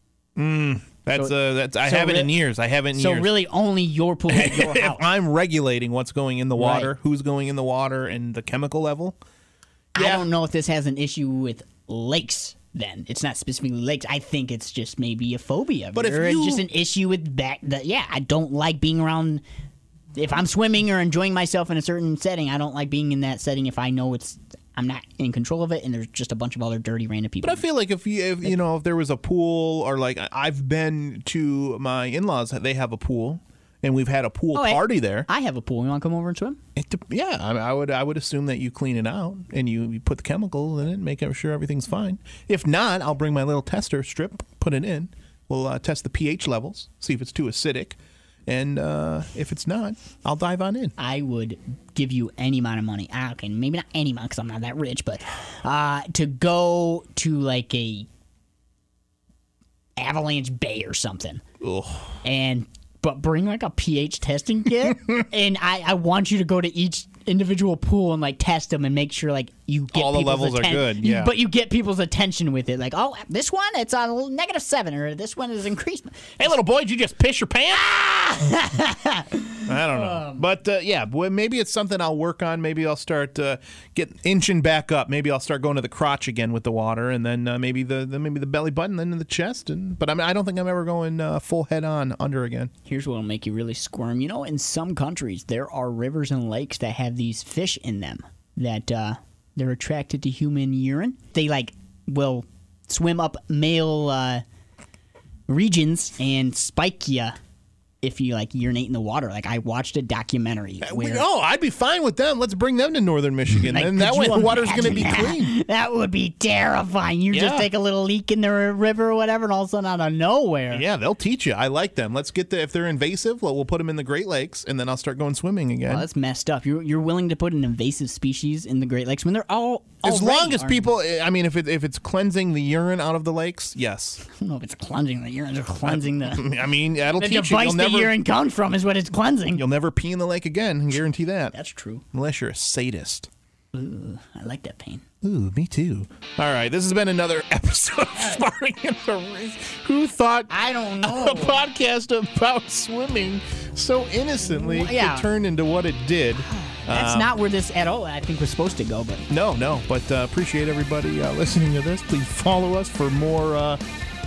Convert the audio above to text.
That's uh that's I so haven't in re- years. I haven't in So years. really, only your pool at your if house. I'm regulating what's going in the Right. water, who's going in the water, and the chemical level. I don't know if this has an issue with lakes. Then it's not specifically lakes. I think it's just maybe a phobia, But if or you- just an issue with back. The, yeah, I don't like being around. If I'm swimming or enjoying myself in a certain setting, I don't like being in that setting if I know it's I'm not in control of it and there's just a bunch of other dirty random people. But I feel like if you if, you know if there was a pool or like I- I've been to my in laws, they have a pool, and we've had a pool Oh, I- party there. I have a pool. You want to come over and swim? It, dep- yeah, I, I would I would assume that you clean it out and you, you put the chemicals in it, make sure everything's fine. If not, I'll bring my little tester strip, put it in. We'll uh, test the pH levels, see if it's too acidic, and uh, if it's not, I'll dive on in. I would give you any amount of money. Ah, okay, maybe not any amount because I'm not that rich, but uh, to go to like a Avalanche Bay or something, Ugh. and but bring like a pH testing kit, and I, I want you to go to each individual pool and like test them and make sure like you get All the people's levels are atten- good, you- yeah. but you get people's attention with it. Like, oh, this one it's on negative seven, or this one is increased. Hey, little boy, did you just piss your pants? I don't know. but uh, yeah, well, maybe it's something I'll work on. Maybe I'll start uh, get inching back up. Maybe I'll start going to the crotch again with the water, and then uh, maybe the, the maybe the belly button, then the chest. And but I, mean, I don't think I'm ever going uh, full head on under again. Here's what'll make you really squirm. You know, in some countries, there are rivers and lakes that have these fish in them that uh, they're attracted to human urine. They like will swim up male uh, regions and spike you if you like urinate in the water. Like I watched a documentary where oh, I'd be fine with them. Let's bring them to northern Michigan. Like, and that could way you the water's going to imagine be that? clean. That would be terrifying. You just Yeah. take a little leak in the r- river or whatever, and all of a sudden, out of nowhere. Yeah, they'll teach you. I like them. Let's get the if they're invasive, well, we'll put them in the Great Lakes, and then I'll start going swimming again. Well, Oh, that's messed up. You're, you're willing to put an invasive species in the Great Lakes when they're all as already long as are- people, I mean, if it, if it's cleansing the urine out of the lakes, yes. I don't know if it's cleansing the urine. They're cleansing the I mean, that'll the teach you. You'll device the never, urine comes from is what it's cleansing. you'll never pee in the lake again. I can guarantee that, That's true. unless you're a sadist. I like that pain. Ooh, me too. All right, this has been another episode of Sparring in the Rain. Who thought I don't a know. podcast about swimming so innocently Well, yeah. could turn into what it did? That's not where this at all. I think was supposed to go, but No, no, but uh, appreciate everybody uh, listening to this. Please follow us for more uh,